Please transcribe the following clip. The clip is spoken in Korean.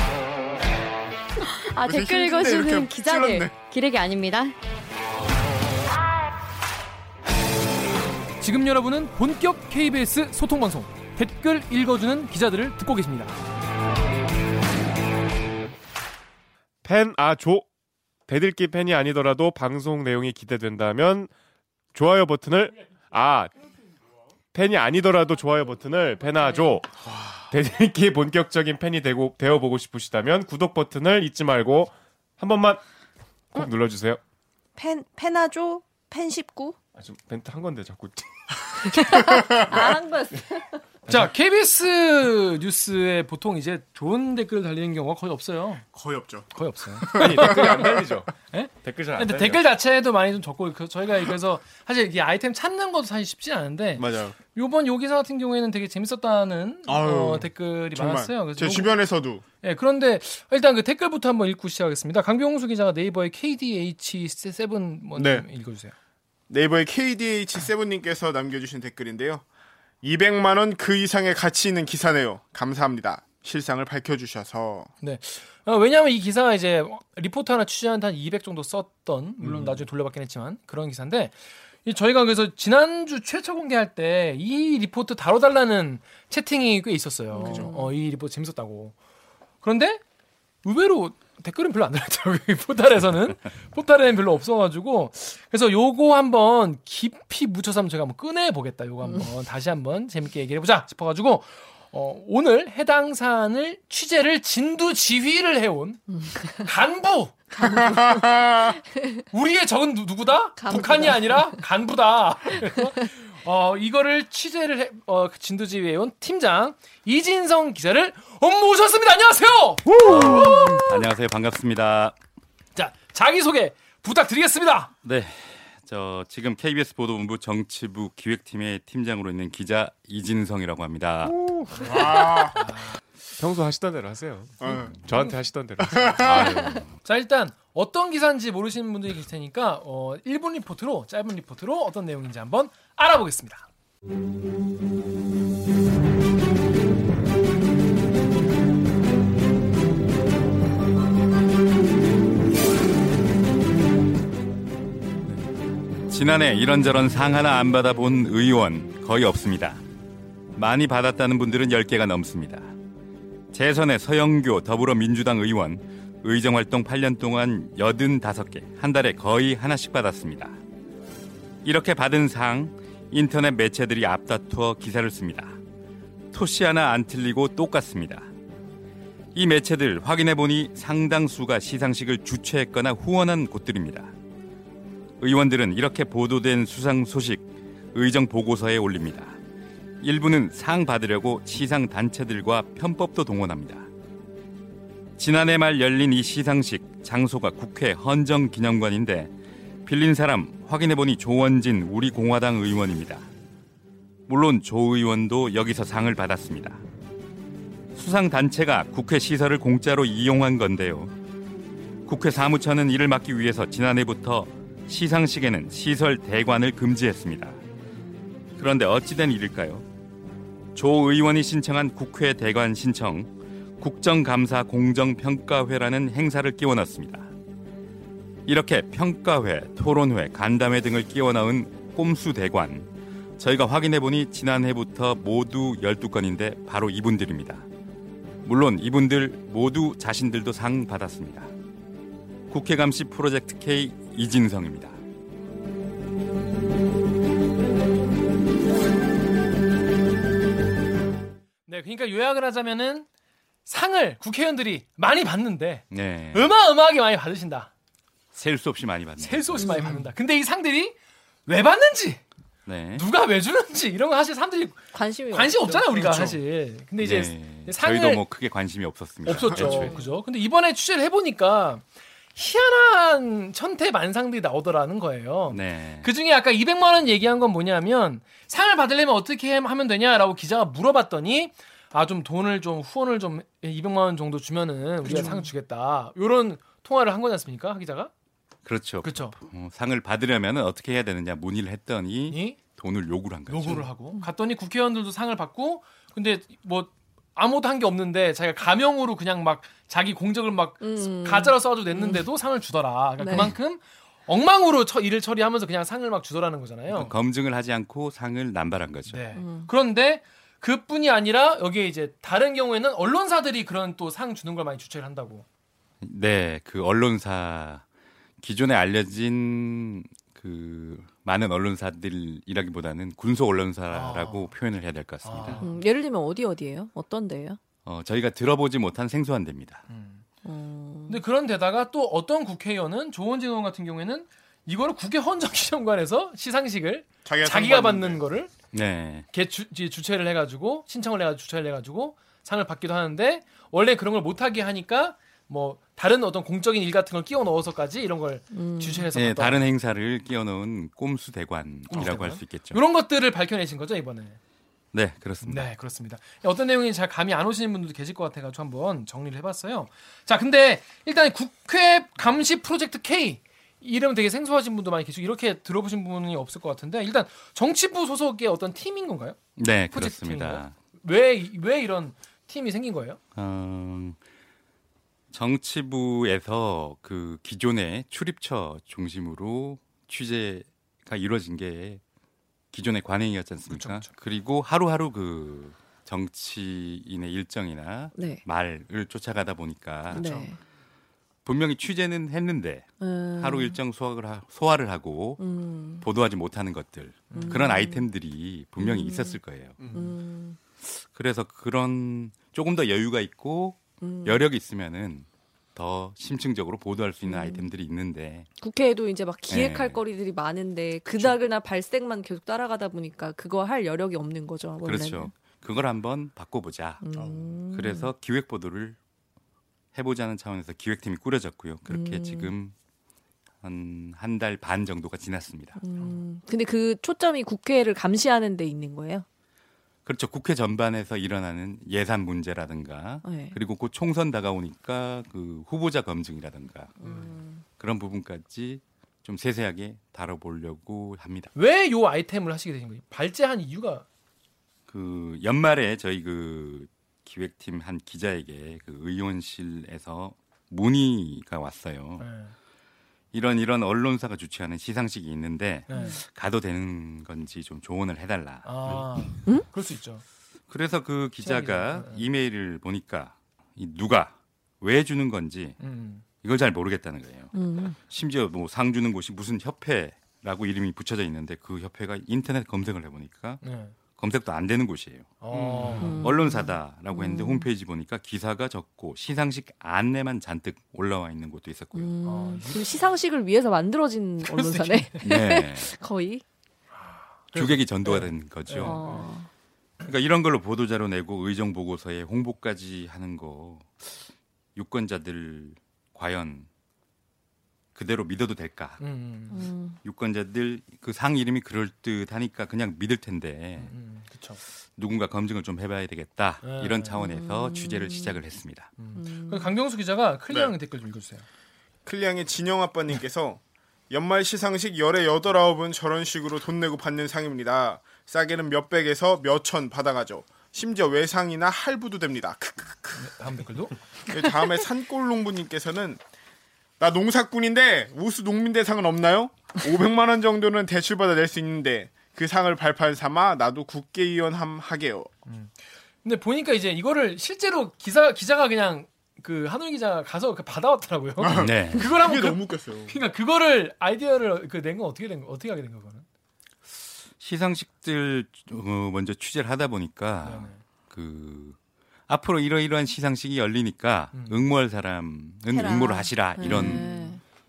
아, 네. 아, 댓글 힘든데 읽어주는 이렇게 기자들. 찔렀네. 기레기 아닙니다. 지금 여러분은 본격 KBS 소통 방송 댓글 읽어주는 기자들을 듣고 계십니다. 팬 아조 대들기 팬이 아니더라도 방송 내용이 기대된다면 좋아요 버튼을 아 팬이 아니더라도 좋아요 버튼을 팬아조 대들기 본격적인 팬이 되고 되어보고 싶으시다면 구독 버튼을 잊지 말고 한 번만 꼭 눌러주세요. 펜 페나조 펜 19. 아, 좀 멘트 한 건데 자꾸 아, 한 거였어. 자, KBS 뉴스에 보통 이제 좋은 댓글 달리는 경우가 거의 없어요. 거의 없죠. 거의 없어요. 아니 댓글이 안 달리죠. 예? 댓글 잘안 달려. 댓글 자체도 많이 좀 적고 그 저희가 그래서 사실 이 아이템 찾는 것도 사실 쉽지 않은데 맞아요. 요번 요 기사 같은 경우에는 되게 재밌었다는 아유, 어, 댓글이 정말 많았어요. 그래서 제 요거- 주변에서도 예, 그런데 일단 그 댓글부터 한번 읽고 시작하겠습니다. 강병수 기자가 네이버의 KDH7 먼저 네. 읽어주세요. 네이버의 KDH7님께서 남겨주신 댓글인데요. 200만 원 그 이상의 가치 있는 기사네요. 감사합니다. 실상을 밝혀주셔서 어, 왜냐하면 이 기사가 이제 리포터 하나 취재한 한200 정도 썼던 물론 음. 나중에 돌려받긴 했지만 그런 기사인데 이 저희가 그래서 지난주 최초 공개할 때 이 리포트 다뤄달라는 채팅이 꽤 있었어요. 어, 이 리포트 재밌었다고. 그런데 의외로 댓글은 별로 안 달렸더라고요. 이 포탈에서는 포탈에는 별로 없어가지고 그래서 요거 한번 깊이 묻혀서 한번 제가 한번 꺼내 보겠다. 요거 한번 다시 한번 재밌게 얘기해 보자 싶어가지고 어, 오늘 해당 사안을 취재를 진두 지휘를 해온 간부. 우리의 적은 누, 누구다? 간부다. 북한이 아니라 간부다. 어, 이거를 취재를 해, 어, 진두 지휘해온 팀장 이진성 기자를 모셨습니다. 안녕하세요. 안녕하세요. 반갑습니다. 자, 자기 소개 부탁드리겠습니다. 네. 저 지금 KBS 보도본부 정치부 기획팀의 팀장으로 있는 기자 이진성이라고 합니다. 평소 하시던 대로 하세요. 어, 저한테 하시던 대로. 하세요. 아유. 자, 일단 어떤 기사인지 모르시는 분들이 계실 테니까 어, 1분 리포트로 짧은 리포트로 어떤 내용인지 한번 알아보겠습니다. 지난해 이런저런 상 하나 안 받아본 의원 거의 없습니다. 많이 받았다는 분들은 10개가 넘습니다. 재선의 서영교 더불어민주당 의원 의정활동 8년 동안 85개, 한 달에 거의 하나씩 받았습니다. 이렇게 받은 상 인터넷 매체들이 앞다투어 기사를 씁니다. 토시 하나 안 틀리고 똑같습니다. 이 매체들 확인해 보니 상당수가 시상식을 주최했거나 후원한 곳들입니다. 의원들은 이렇게 보도된 수상 소식 의정 보고서에 올립니다. 일부는 상 받으려고 시상 단체들과 편법도 동원합니다. 지난해 말 열린 이 시상식 장소가 국회 헌정기념관인데 빌린 사람 확인해 보니 조원진 우리 공화당 의원입니다. 물론 조 의원도 여기서 상을 받았습니다. 수상 단체가 국회 시설을 공짜로 이용한 건데요. 국회 사무처는 이를 막기 위해서 지난해부터 시상식에는 시설 대관을 금지했습니다. 그런데 어찌된 일일까요? 조 의원이 신청한 국회 대관 신청 국정감사 공정평가회라는 행사를 끼워넣습니다. 이렇게 평가회, 토론회, 간담회 등을 끼워넣은 꼼수 대관. 저희가 확인해 보니 지난해부터 모두 12건인데 바로 이분들입니다. 물론 이분들 모두 자신들도 상 받았습니다. 국회 감시 프로젝트 K 이진성입니다. 네, 그러니까 요약을 하자면은 상을 국회의원들이 많이 받는데 네. 어마어마하게 많이 받으신다. 셀 수 없이 많이 받네요. 셀수 없이 많이 받는다. 근데 이 상들이 왜 받는지 네. 누가 왜 주는지 이런 거 사실 사람들이 관심이 관심 없잖아요 우리가 그렇죠. 사실. 근데 이제 네. 상을 저희도 뭐 크게 관심이 없었습니다. 없었죠. 애초에. 그죠? 근데 이번에 취재를 해보니까 희한한 천태만상들이 나오더라는 거예요. 네. 그 중에 아까 200만 원 얘기한 건 뭐냐면 상을 받으려면 어떻게 하면 되냐라고 기자가 물어봤더니 아 좀 돈을 좀 후원을 좀 200만 원 정도 주면은 우리가 상 주겠다. 요런 통화를 한 거지 않습니까? 하 기자가? 그렇죠. 그렇죠. 어, 상을 받으려면 어떻게 해야 되느냐 문의를 했더니 이 돈을 요구를 한 거죠. 요구를 하고 갔더니 국회의원들도 상을 받고 근데 뭐 아무도 한 게 없는데 자기가 가명으로 그냥 막 자기 공적을 막 음. 가짜로 써가지고 냈는데도 상을 주더라. 그러니까 네. 그만큼 엉망으로 처- 일을 처리하면서 그냥 상을 막 주더라는 거잖아요. 그러니까 검증을 하지 않고 상을 남발한 거죠. 네. 음. 그런데 그뿐이 아니라 여기에 이제 다른 경우에는 언론사들이 그런 또 상 주는 걸 많이 주최를 한다고. 네, 그 언론사 기존에 알려진 그 많은 언론사들이라기보다는 군소 언론사라고 표현을 해야 될 것 같습니다. 아. 음, 예를 들면 어디 어디예요? 어떤 데예요? 어, 저희가 들어보지 못한 생소한 데입니다. 어, 근데 그런 데다가 또 어떤 국회의원은 조원진 의원 같은 경우에는 이거를 국회 헌정기념관에서 시상식을 자기가, 자기가 상 받는. 거를 네, 개 주, 이제 주최를 해가지고 신청을 해가지고 주최를 해가지고 상을 받기도 하는데 원래 그런 걸 못하게 하니까 뭐 다른 어떤 공적인 일 같은 걸 끼워 넣어서까지 이런 걸 음. 주최해서 네, 다른 행사를 끼워놓은 꼼수 대관이라고 대관? 할수 있겠죠. 이런 것들을 밝혀내신 거죠 이번에. 네, 그렇습니다. 네, 그렇습니다. 어떤 내용인지 잘 감이 안 오시는 분들도 계실 것 같아가지고 한번 정리를 해봤어요. 자, 근데 일단 국회 감시 프로젝트 K 이름 되게 생소하신 분도 많이 계시고 이렇게 들어보신 분이 없을 것 같은데 일단 정치부 소속의 어떤 팀인 건가요? 네, 그렇습니다. 왜왜 이런 팀이 생긴 거예요? 어, 정치부에서 그 기존의 출입처 중심으로 취재가 이루어진 게 기존의 관행이었지 않습니까? 그쵸, 그쵸. 그리고 하루하루 그 정치인의 일정이나 네. 말을 쫓아가다 보니까 네. 분명히 취재는 했는데 음, 하루 일정 소화를, 하, 소화를 하고 음, 보도하지 못하는 것들 그런 아이템들이 분명히 있었을 거예요. 음, 그래서 그런 조금 더 여유가 있고 음. 여력이 있으면은 더 심층적으로 보도할 수 있는 아이템들이 있는데 국회에도 이제 막 기획할 네. 거리들이 많은데 그닥이나 발색만 계속 따라가다 보니까 그거 할 여력이 없는 거죠. 원래는. 그렇죠. 그걸 한번 바꿔보자. 음. 그래서 기획 보도를 해보자는 차원에서 기획팀이 꾸려졌고요. 그렇게 음. 지금 한 한 달 반 정도가 지났습니다. 음, 근데 그 초점이 국회를 감시하는 데 있는 거예요? 그렇죠. 국회 전반에서 일어나는 예산 문제라든가 네. 그리고 곧 총선 다가오니까 그 후보자 검증이라든가 음. 그런 부분까지 좀 세세하게 다뤄보려고 합니다. 왜 요 아이템을 하시게 되신 거예요? 발제한 이유가 그 연말에 저희 그 기획팀 한 기자에게 그 의원실에서 문의가 왔어요. 네. 이런 이런 언론사가 주최하는 시상식이 있는데 네. 가도 되는 건지 좀 조언을 해달라. 아, 그럴 수 있죠. 그래서 그 기자가 기자, 네. 이메일을 보니까 이 누가 왜 주는 건지 음. 이걸 잘 모르겠다는 거예요. 음. 심지어 뭐 상 주는 곳이 무슨 협회라고 이름이 붙여져 있는데 그 협회가 인터넷 검색을 해보니까 네. 검색도 안 되는 곳이에요. 어. 음. 언론사다라고 했는데 홈페이지 보니까 기사가 적고 시상식 안내만 잔뜩 올라와 있는 곳도 있었고요. 음, 아, 그 시상식을 위해서 만들어진 언론사네 네, 거의. 주객이 전도가 된 거죠. 어. 그러니까 이런 걸로 보도자료 내고 의정 보고서에 홍보까지 하는 거 유권자들 과연 그대로 믿어도 될까? 음. 음. 유권자들 그 상 이름이 그럴 듯하니까 그냥 믿을 텐데 음. 그렇죠. 누군가 검증을 좀 해봐야 되겠다 네. 이런 차원에서 음. 취재를 시작을 했습니다. 그 강경수 기자가 클리어링 네. 댓글 좀 읽어주세요. 클리앙의 진영 아빠님께서 연말 시상식 열에 여덟 아홉은 저런 식으로 돈 내고 받는 상입니다. 싸게는 몇백에서 몇 천 받아가죠. 심지어 외상이나 할부도 됩니다. 크크크. 다음 댓글도. 그 다음에 산골농부님께서는 나 농사꾼인데 우수 농민 대상은 없나요? 500만 원 정도는 대출 받아 낼 수 있는데 그 상을 발판 삼아 나도 국회의원 함 하게요. 근데 보니까 이제 이거를 실제로 기사 기자가 그냥 그 한울 기자가 가서 그 받아왔더라고요. 네. 그걸 한번 그, 너무 웃겼어요. 그러니까 그거를 아이디어를 그 낸 건 어떻게 된 거? 어떻게 하게 된 거는? 시상식들 어, 먼저 취재를 하다 보니까 네네. 그 앞으로 이러이러한 시상식이 열리니까 음. 응모할 사람은 해라. 응모를 하시라 이런 네.